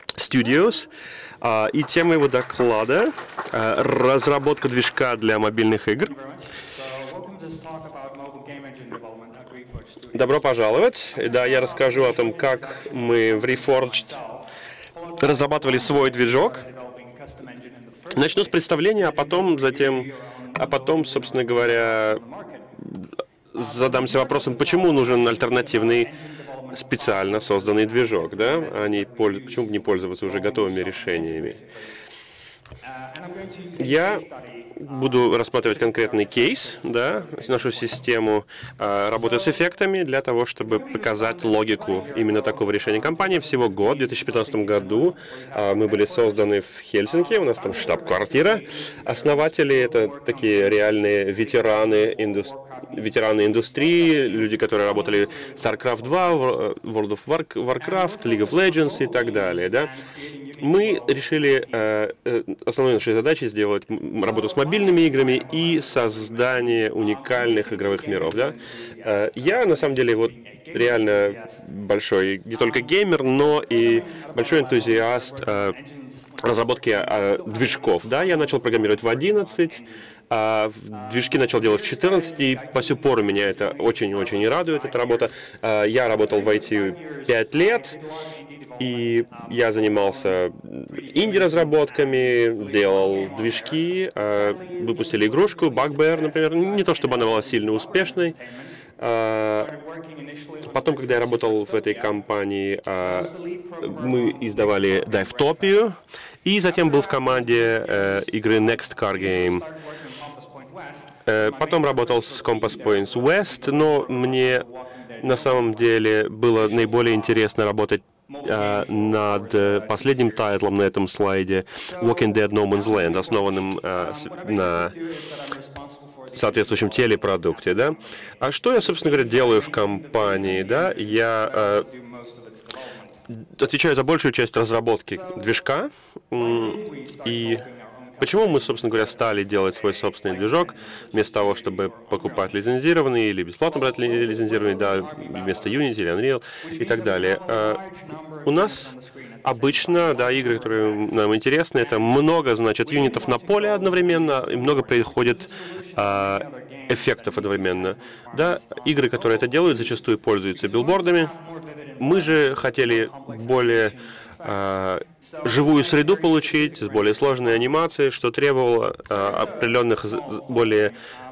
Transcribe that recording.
Studios. А, И тема его доклада а, «Разработка движка для мобильных игр». Добро пожаловать. Да, я расскажу о том, как мы в Reforged разрабатывали свой движок. Начну с представления, а потом затем, а потом, собственно говоря, задамся вопросом, почему нужен альтернативный специально созданный движок, да? Не польз- почему бы не пользоваться уже готовыми решениями? Я буду рассматривать конкретный кейс, да, нашу систему а, работы с эффектами для того, чтобы показать логику именно такого решения компании. Всего год, в 2015 году а, мы были созданы в Хельсинки, у нас там штаб-квартира. Основатели — это такие реальные ветераны индус- ветераны индустрии, люди, которые работали в StarCraft 2, Wor- World of War- Warcraft, League of Legends и так далее, да. Мы решили э, э, основной нашей задачей сделать работу с мобильными играми и создание уникальных игровых миров. Да? Э, я на самом деле вот реально большой не только геймер, но и большой энтузиаст э, разработки э, движков. Да, я начал программировать в 11, а движки начал делать в 14, и по сю пору меня это очень-очень радует, эта работа. Э, я работал в IT 5 лет, и я занимался инди-разработками, делал движки, э, выпустили игрушку, Bugbear, например. Не то чтобы она была сильно успешной. With Потом, когда я работал в этой компании, мы издавали Divetopia, и затем был в команде э, игры Next Car Game. working in Compass Point West. Э, Потом работал с Compass Points West, но мне на самом деле было наиболее интересно работать э, над э, последним тайтлом на этом слайде Walking Dead No Man's Land, основанным э, на соответствующем телепродукте, да. А что я, собственно говоря, делаю в компании, да? Я э, отвечаю за большую часть разработки движка, и Почему мы, собственно говоря, стали делать свой собственный движок, вместо того, чтобы покупать лицензированный или бесплатно брать ли- лицензированный, да, вместо Unity или Unreal и так далее. А, У нас обычно, да, игры, которые нам интересны, это много, значит, юнитов на поле одновременно, и много приходит а, эффектов одновременно. Да, игры, которые это делают, зачастую пользуются билбордами. Мы же хотели более а, живую среду получить, с более сложной анимацией, что требовало а, определенных более